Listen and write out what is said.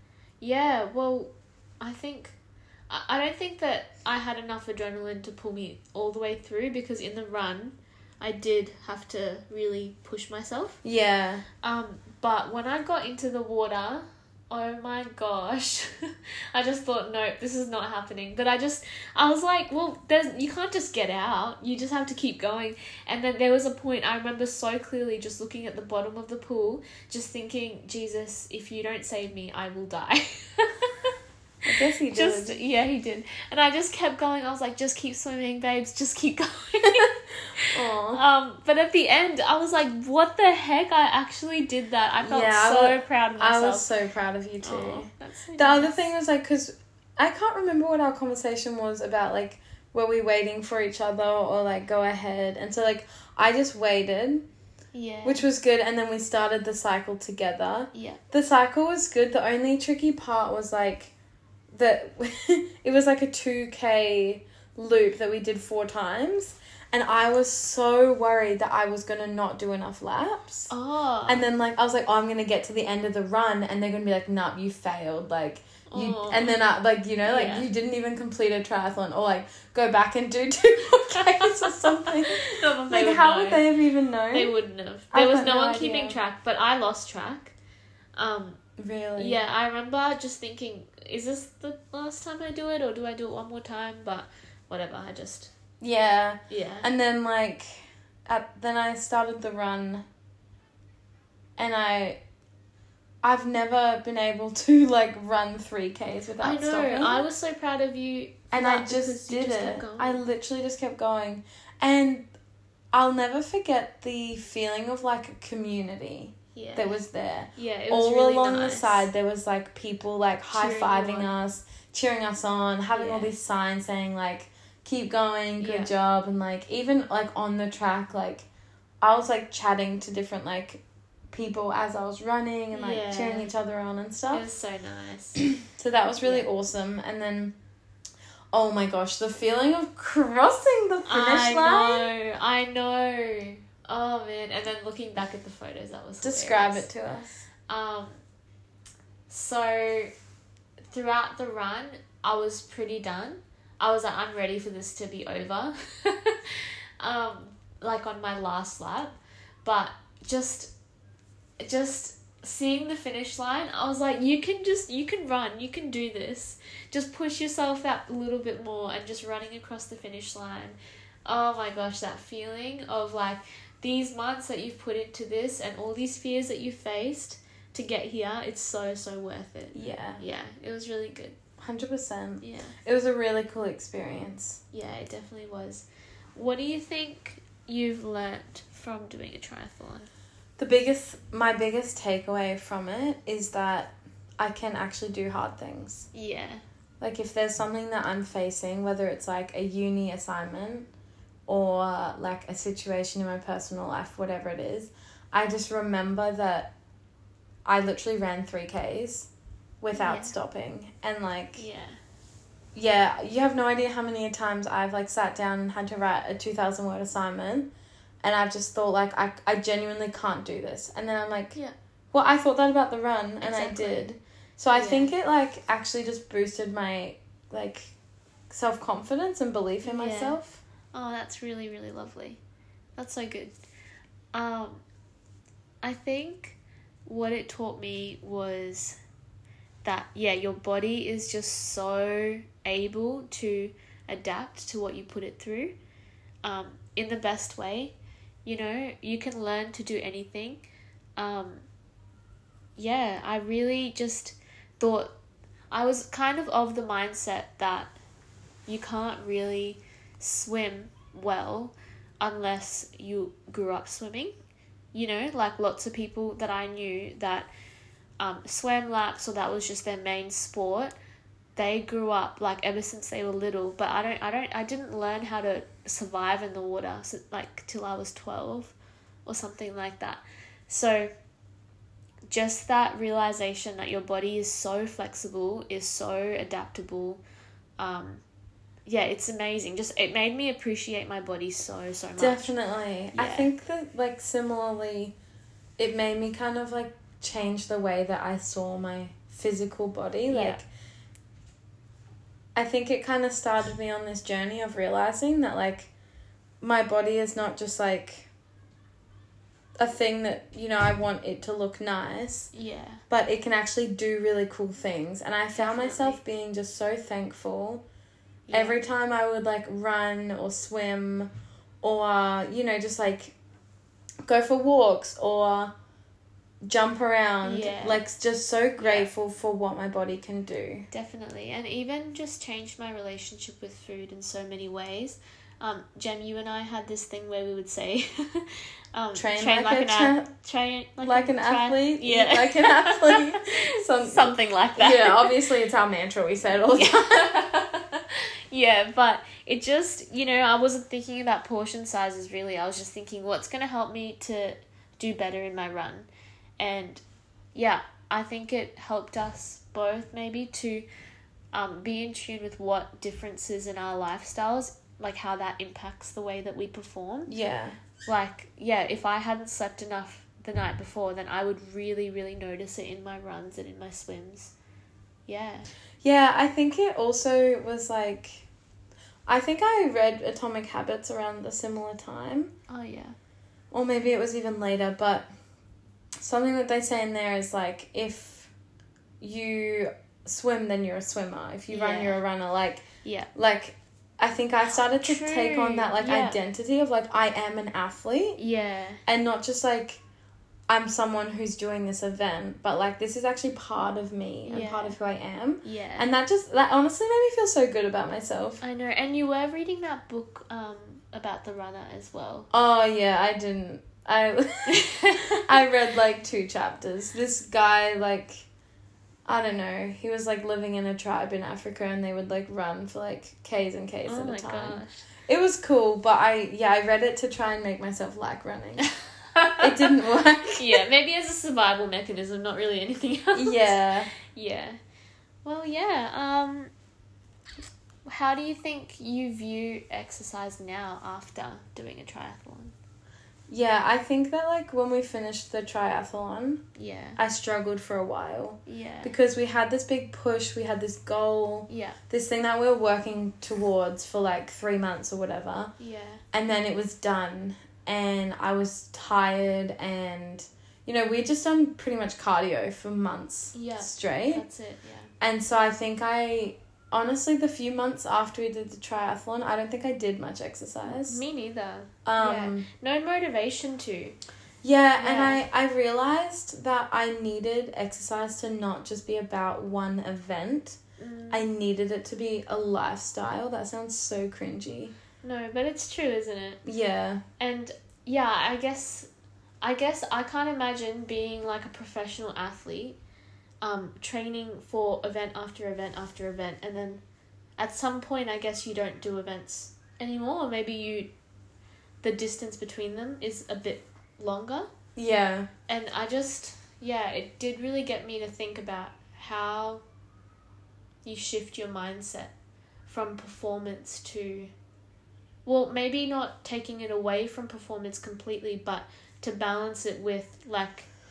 Yeah, well, I think. I I don't think that I had enough adrenaline to pull me all the way through because in the run, I did have to really push myself. Yeah. Um, but when I got into the water, oh my gosh, I just thought, no, this is not happening. But I just, I was like, well, there's you can't just get out. You just have to keep going. And then there was a point I remember so clearly, just looking at the bottom of the pool, just thinking, Jesus, if you don't save me, I will die. I guess he did. just yeah, he did. And I just kept going. I was like, just keep swimming, babes. Just keep going. Aw. Um, but at the end, I was like, "What the heck? I actually did that. I felt Yeah, I so wa- proud of I myself." was so proud of you too. Aw, that's so The nice. other thing was like, because I can't remember what our conversation was about, like, were we waiting for each other or like go ahead? And so, like, I just waited, yeah, which was good, and then we started the cycle together. yeah, The cycle was good. The only tricky part was like that it was like a 2K loop that we did four times. and I was so worried that I was gonna not do enough laps. Oh. And then like I was like, oh, I'm gonna get to the end of the run, and they're gonna be like, nah, you failed. Like you, Oh. and then I like you know like Yeah. you didn't even complete a triathlon, or like go back and do two more Ks or something. Not that like would how know. would they have even known? They wouldn't have. I've There was got no, no one idea. keeping track, but I lost track. Um, really? yeah, I remember just thinking, is this the last time I do it, or do I do it one more time? But whatever, I just Yeah. yeah. And then like at then I started the run and I I've never been able to like run 3k's without I know. stopping. I was so proud of you. for and I that just because you did it. kept going. I literally just kept going. And I'll never forget the feeling of like a community yeah. that was there. yeah. It was All really along nice. the side there was like people like high Cheering you fiving on. us, cheering us on, having all Yeah. these signs saying like keep going, good Yeah. job and like even like on the track like I was like chatting to different like people as I was running and like Yeah. cheering each other on and It stuff. was so nice. So that was really Yeah. awesome. And then, oh my gosh, the feeling of crossing the finish I line. know. I know. Oh man! And then looking back at the photos, that was Describe hilarious. it to us. Um, so throughout the run, I was pretty done. I was like, I'm ready for this to be over. um, like on my last lap, but just, just seeing the finish line, I was like, you can just, you can run, you can do this. Just push yourself that little bit more, and just running across the finish line. Oh my gosh, that feeling of like these months that you've put into this and all these fears that you faced to get here, it's so so worth it. Yeah, Yeah, it was really good. hundred percent. Yeah, It was a really cool experience. yeah, it definitely was. What do you think you've learnt from doing a triathlon? The biggest, my biggest takeaway from it is that I can actually do hard things. Yeah, Like if there's something that I'm facing, whether it's like a uni assignment or like a situation in my personal life, whatever it is, I just remember that I literally ran 3Ks without Yeah. stopping. And like yeah, yeah, you have no idea how many times I've like sat down and had to write a 2000 word assignment and I've just thought like I I genuinely can't do this. And then I'm like, Yeah. Well, I thought that about the run and Exactly. I did. So I Yeah. think it like actually just boosted my like self-confidence and belief in Yeah. myself. Oh, that's really, really lovely. That's so good. Um, I think what it taught me was that, yeah, your body is just so able to adapt to what you put it through um, in the best way. You know, you can learn to do anything. Um, yeah, I really just thought, I was kind of of the mindset that you can't really swim well unless you grew up swimming. You know, like lots of people that I knew that um, swam laps or that was just their main sport. They grew up like ever since they were little, but I don't, I don't, I didn't learn how to survive in the water so, like till I was twelve, or something like that. So, just that realization that your body is so flexible, is so adaptable, um, yeah, it's amazing. Just it made me appreciate my body so so much. Definitely. I Yeah. think that like similarly it made me kind of like change the way that I saw my physical body Yeah. like I think it kind of started me on this journey of realizing that like my body is not just like a thing that you know I want it to look nice, Yeah, but it can actually do really cool things. And I found myself being just so thankful yeah. every time I would like run or swim or you know just like go for walks or jump around Yeah. like just so grateful for what my body can do definitely, and even just changed my relationship with food in so many ways. Um, Jem, you and I had this thing where we would say, um, Train like a ath- train like, like a an tri- athlete, eat yeah, like an athlete, some, something like that. yeah. Obviously, it's our mantra. We say it all the time. yeah, but it just, you know, I wasn't thinking about portion sizes really. I was just thinking what's going to help me to do better in my run. And yeah, I think it helped us both maybe to um, be in tune with what differences in our lifestyles like how that impacts the way that we perform. Yeah. Like, yeah, if I hadn't slept enough the night before, then I would really, really notice it in my runs and in my swims. Yeah. Yeah, I think it also was like I think I read Atomic Habits around a similar time. Oh, yeah. Or maybe it was even later, but something that they say in there is like if you swim then you're a swimmer. If you Yeah. run you're a runner. Like Yeah. like I think I started to take True, on that like yeah. identity of like I am an athlete. Yeah. and not just like I'm someone who's doing this event, but like this is actually part of me and Yeah. part of who I am. Yeah. And that just that honestly made me feel so good about myself. I know. And you were reading that book um, about the runner as well. Oh yeah, I didn't. I I read like two chapters. This guy like I don't know. He was like living in a tribe in Africa and they would like run for like K's and K's oh at my a time. gosh. It was cool, but I yeah, I read it to try and make myself like running. it didn't work. yeah, maybe as a survival mechanism, not really anything else. Yeah. Yeah. Well, yeah. Um, how do you think you view exercise now after doing a triathlon? Yeah, I think that like when we finished the triathlon, Yeah. I struggled for a while Yeah. because we had this big push, we had this goal, Yeah. this thing that we were working towards for like 3 months or whatever, Yeah. and then it was done and I was tired and you know, we'd just done pretty much cardio for months Yeah. straight. That's it. Yeah. And so I think I honestly the few months after we did the triathlon, I don't think I did much exercise. Me neither. Um No motivation to. Yeah, Yeah. and I, I realized that I needed exercise to not just be about one event. Mm. I needed it to be a lifestyle. That sounds so cringy. No, but it's true, isn't it? Yeah. And yeah, I guess I guess I can't imagine being like a professional athlete, um, training for event after event after event and then at some point I guess you don't do events anymore, or maybe you the distance between them is a bit longer. Yeah. And I just yeah, it did really get me to think about how you shift your mindset from performance to well, maybe not taking it away from performance completely, but to balance it with like